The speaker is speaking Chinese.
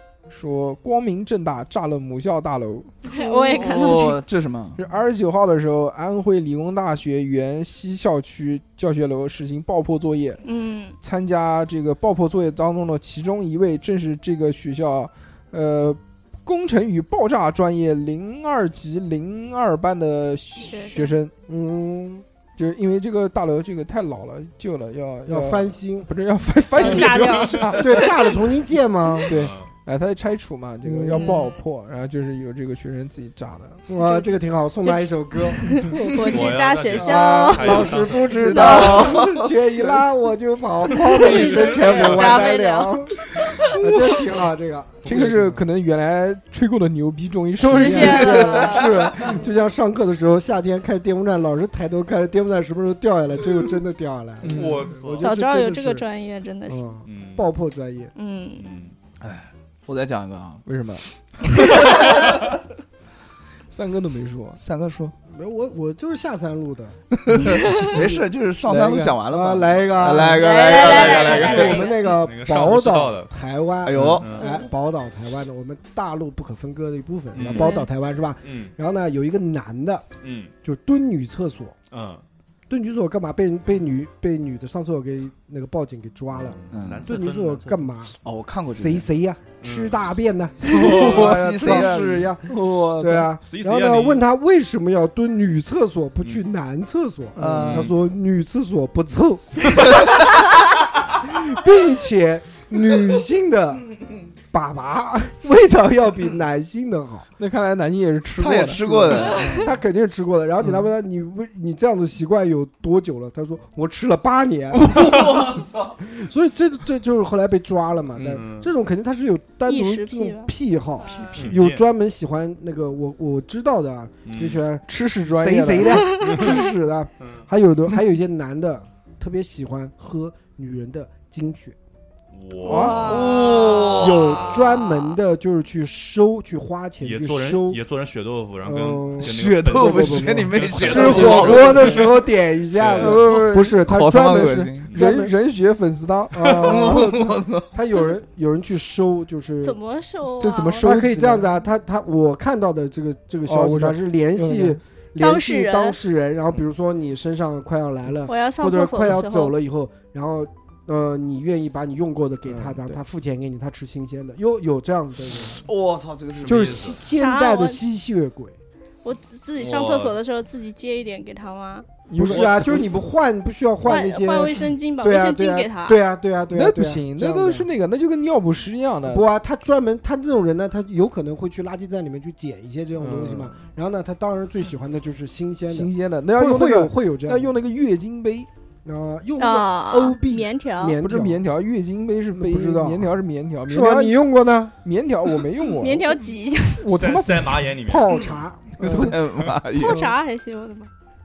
说光明正大炸了母校大楼，我也看到这个，哦，这什么？是二十九号的时候，安徽理工大学原西校区教学楼实行爆破作业，嗯，参加这个爆破作业当中的其中一位，正是这个学校，呃，工程与爆炸专业零二级零二班的学学生。嗯，就是因为这个大楼这个太老了，旧了，要要翻，新，不是要翻翻新，炸掉，对，炸了重新建 吗？对，啊哎，他拆除嘛，这个嗯要爆破，然后就是有这个学生自己炸的，哇，这个挺好，送他一首歌。我去炸学啊校，还有老上师不 知道，雪一 拉啊我就跑，跑的一身全部万白凉。啊这挺好，这个这个是可能原来吹过的牛逼，终于实终于现 了现了是，就像上课的时候，夏天开电风扇，老是抬头看电风扇什么时候掉下来，最后真的掉下来 了。嗯我我觉操，早得知道有这这个专业，真的是，嗯，嗯，爆破专业，嗯，嗯，我再讲一个啊，为什么？ 三哥都没说，三哥说没有我我就是下三路的没事，就是上三路讲完了嘛，啊，来一个啊，啊来一个，来一个，来来一来个，来一来个我们那个那个上宝不知道岛的台湾，哎呦，嗯哎，宝岛台湾的，我们大陆不可分割的一部分，嗯宝岛台湾是吧？嗯然后呢，有一个男的，嗯就蹲女厕所，嗯，蹲女厕所干嘛？被被女被女的上厕所给那个报警给抓了。嗯男蹲厕女厕所干嘛？哦，我看过这个谁谁呀？吃大便呢？哇是谁呀是呀？我对啊。谁谁然后让呢，你问他为什么要蹲女厕所不去男厕所？嗯他说女厕所不臭， 并且女性的粑粑 味道要比男性的 好。那看来南京也是吃过他的，也吃过的，他肯定是吃过的。然后警察问他：“你为你这样的习惯有多久了？”他说：“我吃了八年。” 我操！所以这这就是后来被抓了嘛。但嗯这种肯定他是有单独一时这癖种吧癖好，品鉴有专门喜欢那个我我知道的啊，嗯就喜欢吃屎专业谁的谁 的吃屎的，啊 嗯还有的还有一些男的特别喜欢喝女人的精血，哇，哦有专门的就是去收去花钱也去做收人。也做成血豆腐，然后跟嗯跟那个血豆粉腐，血里面血吃火锅的时候点一下对子，不是他好他妈专门恶是心，专人门人血粉丝汤，啊，他有人有人去收，就是怎么收啊？这怎么收他可以这样子啊，他他我看到的这个这个消哦息，我知道他是联嗯系嗯联当事系人当事人，然后比嗯如说你身上快要来了，我要上或者厕所快要的时走候，了以后，然后呃，你愿意把你用过的给他，嗯然后对他付钱给你，他吃新鲜的，有有这样子的人，我操，这个是就是什吸现代的吸血鬼，我自自己上厕所的时候自己接一点给他吗？不是啊，就是你不换不需要换那些，换卫生巾，把对卫啊生巾给对啊他。对啊对啊对啊，那不对啊行，这那样都的是那个，那就跟尿不湿一样的不。啊，他专门他这种人呢，他有可能会去垃圾站里面去捡一些这种东西嘛。然后呢，他当然最喜欢的就是新鲜的，嗯新鲜的，那要用会那会有个会有这要样的用那个月经杯，呃，用过啊 OB 棉条，棉不是条棉条，月经杯是杯，不知道啊棉条是棉条，是吧？你棉条用过呢？棉条我没用过， 棉条挤一下，我他妈塞马眼里面， 泡茶，呃哎妈呀！泡茶还行，我的妈！